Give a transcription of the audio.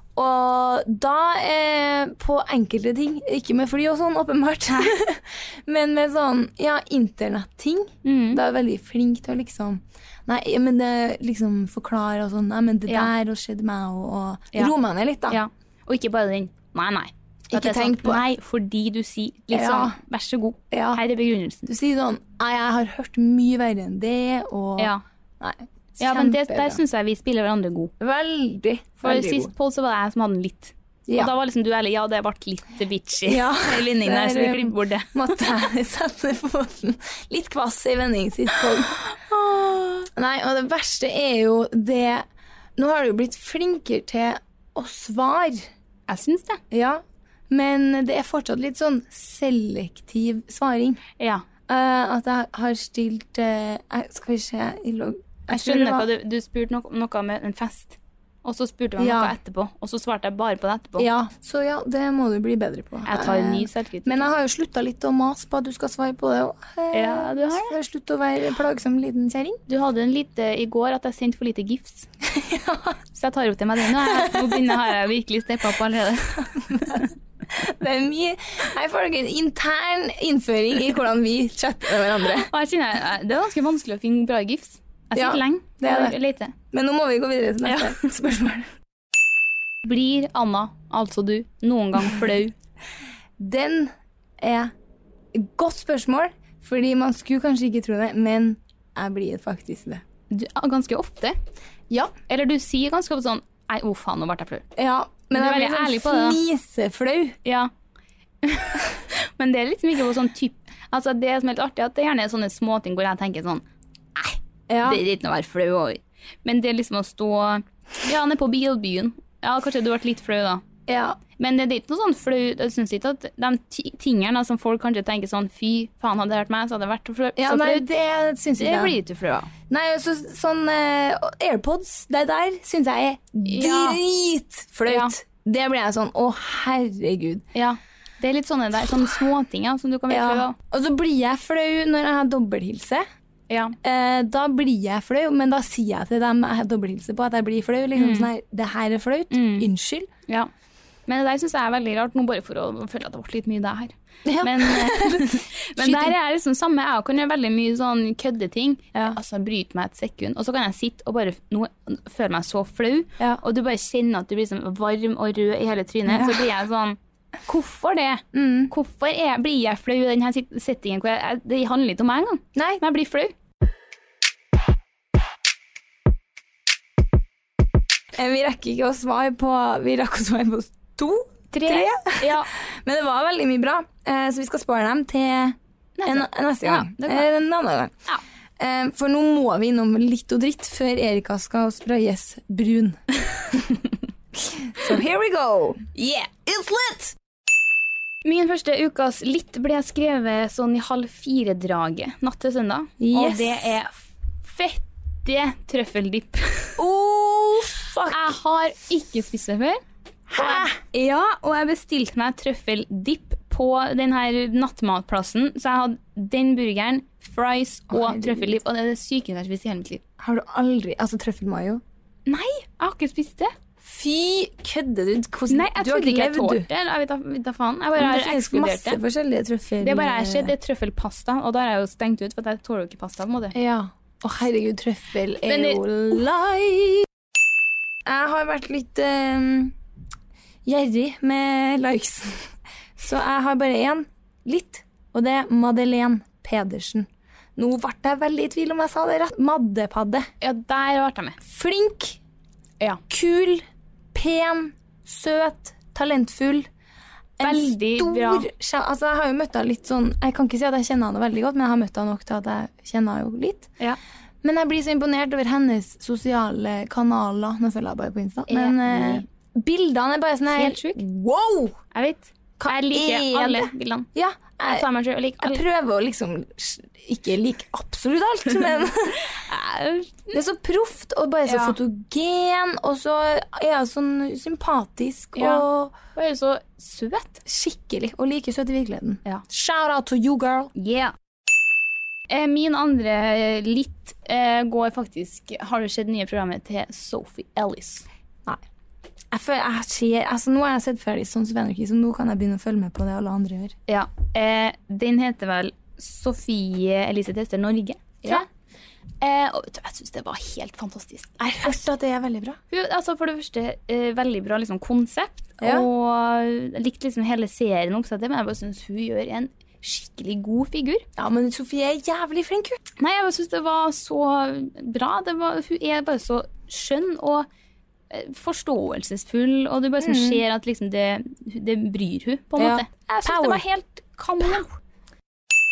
Og da eh, på enkelte ting, ikke med fly og sånn, åpenbart, men med sånn ja, internetting. Mm. Da er jeg veldig flink til å liksom Nei, men det liksom forklare og sånn. Nei, men det Ja. der og skjedde meg, og, og Ja. roe meg ned litt, da. Ja. Og ikke bare den nei, nei. Ikke At det er sånn, tenk på- Nei, fordi du sier litt Ja. sånn vær så god, Ja. her er begrunnelsen. Du sier sånn Nei, jeg har hørt mye verre enn det, og Ja. Nei, ja men det, kjempebra. der syns jeg vi spiller hverandre god. Veldig, For veldig sist god. poll så var det jeg som hadde den litt. Ja. Og da var liksom du ærlig. Ja, det ble litt bitchy. Ja. i vendingen der, så vi Der, klipper bort det. Måtte jeg sette foten litt kvass i vending sist gang. Nei, og det verste er jo det Nå har du jo blitt flinkere til å svare, Jeg syns det. ja. Men det er fortsatt litt sånn selektiv svaring. Ja. Eh, at jeg har stilt eh, jeg- Skal vi se i logg Jeg skjønner hva du, du spurte noe, noe med en fest. Og så spurte de om Ja. noe etterpå, og så svarte jeg bare på det etterpå. Ja, så ja, det må du bli bedre på. Jeg tar en ny Eh, selvkritikk. Men jeg har jo slutta litt å mase på at du skal svare på det òg. Ja, du har det. Slutt å være plagsom liten kjerring. Du hadde en lite i går at jeg sendte for lite gifts. Så jeg tar jo til meg den. og jeg- Nå begynner har jeg virkelig steppa opp allerede. Det er mye Her får dere en intern innføring i hvordan vi chatter med hverandre. Og jeg kjenner, jeg- det er ganske vanskelig å finne bra gifts. Jeg Ja, sitter lenge det er og det. leter. Men nå må vi gå videre til neste spørsmål. Blir Anna, altså du, noen gang flau? Den er et godt spørsmål, fordi man skulle kanskje ikke tro det, men jeg blir faktisk det. Du, ganske ofte. Ja. Eller du sier ganske ofte sånn Nei, oh, faen, nå ble jeg flau. ja men Du er veldig jeg blir ærlig på sånn det, fniseflau. Ja. Men det er liksom ikke på sånn typ Altså Det som er litt artig, er at det gjerne er sånne småting hvor jeg tenker sånn Ja. Det er ikke noe å være flau over. Men det er liksom å stå Ja, nede på bilbyen. Ja, kanskje du ble litt flau, da. ja. Men det er ikke noe sånn flau Jeg syns ikke at de ti- tingene som folk kanskje tenker sånn Fy faen, hadde det vært meg, så hadde det vært flau. ja så nei, flau. det syns Det ikke jeg. blir ikke flau av. Nei, altså, sånn eh, AirPods, det der syns jeg er Ja. dritflaut. Ja. Det blir jeg sånn Å, herregud. Ja. Det er litt sånne der sånne småting ja, som du kan bli flau av. Og så blir jeg flau når jeg har dobbelthilse. Ja. Eh, da blir jeg flau, men da sier jeg til dem jeg har dobbelthilse på at jeg blir flau. Liksom sånn her, Det her er flaut. Unnskyld. ja. Men det der syns jeg er veldig rart, nå bare for å føle at det ble litt mye det her. Ja. Men, eh, men der er jeg liksom samme. Jeg kan gjøre veldig mye sånn køddeting. Ja. Altså, bryt meg et sekund. Og så kan jeg sitte og bare nå føle meg så flau. Ja. Og du bare kjenner at du blir sånn varm og rød i hele trynet. Så blir jeg sånn Hvorfor det? mm. Hvorfor er, blir jeg flau i denne settingen? Hvor jeg, jeg, det handler ikke om meg engang. Nei. Men jeg blir flau. Eh, Vi rekker ikke å svare på Vi rakk å svare på to. Tre. Ja. Men det var veldig mye bra, eh, så vi skal spare dem til Neste. En, neste Ja, gang. det kan Eh, en annen gang. Ja. Eh, for nå må vi innom litt og dritt før Erika skal sprayes brun. so here we go. Yeah, it's lit! Min første ukas litt ble skrevet sånn i halv fire-draget natt til søndag. Yes. Og det er fette trøffeldipp. Oh, fuck! Jeg har ikke spist det før. Hæ? Ja, og jeg bestilte meg trøffeldipp på den her nattmatplassen. Så jeg hadde den burgeren, fries og herregud. trøffeldipp. Og det er det sykeste jeg har spist i hele mitt liv. Har du aldri Altså, trøffelmayo. Nei, jeg har ikke spist det. Fy, kødder du? Hvordan, Nei, jeg du har trodde ikke jeg levd, du. tålte det. eller Jeg vet da- vet da faen. Jeg Men bare Det har finnes ekskludert masse det. forskjellige trøffel... Det er bare jeg ser, det er trøffelpasta, og da har jeg jo stengt ut, for at jeg tåler jo ikke pasta. på en måte. Ja. Å, herregud, trøffel er Men det- jo life! Jeg har vært litt ehm, gjerrig med likes. Så jeg har bare én. Litt. Og det er Madeleine Pedersen. Nå ble jeg veldig i tvil om jeg sa det rett. Maddepadde. Ja, der ble jeg med. Flink, Ja. kul, pen, søt, talentfull. En Veldig stor bra. skjæ- Altså, jeg har jo møtt henne litt sånn Jeg kan ikke si at jeg kjenner henne veldig godt, men jeg har møtt henne nok til at jeg kjenner henne jo litt. Ja. Men jeg blir så imponert over hennes sosiale kanaler. Nå følger jeg bare på Insta. Men eh, Enig. bildene er bare sånn her- Helt sjuk. Wow! Jeg vet. Jeg er liker alle det? bildene. Ja, Jeg jeg, tar meg selv og liker jeg alle. prøver å liksom s- ikke like absolutt alt, men det er så proft og bare så Ja. fotogen, og så er hun sånn sympatisk Ja. og Hun er jo så søt. skikkelig, og like søt i virkeligheten. Ja. Shout out to you, girl! Yeah. Eh, Min andre eh, litt eh, går faktisk Har du sett det nye programmet til Sophie Ellis? Jeg føler, jeg ser, altså, nå har jeg sett ferdig sånn som Henrik, så nå kan jeg begynne å følge med på det alle andre gjør. Ja. Eh, den heter vel Sofie Elise Tester Norge, tror Ja. jeg. Eh, og vet du, jeg syns det var helt fantastisk. Jeg har hørt at det er veldig bra. Hun, altså for det første, eh, veldig bra liksom, konsept. Ja. Og jeg likte liksom hele serien oppsettet, men jeg bare syns hun gjør en skikkelig god figur. Ja, men Sofie er jævlig flink, hun. Nei, jeg bare syns det var så bra. Det var, hun er bare så skjønn og eh, forståelsesfull, og du bare liksom ser at liksom det, det bryr hun på en Mm. Ja. måte. Jeg syns Power. det var helt kanon.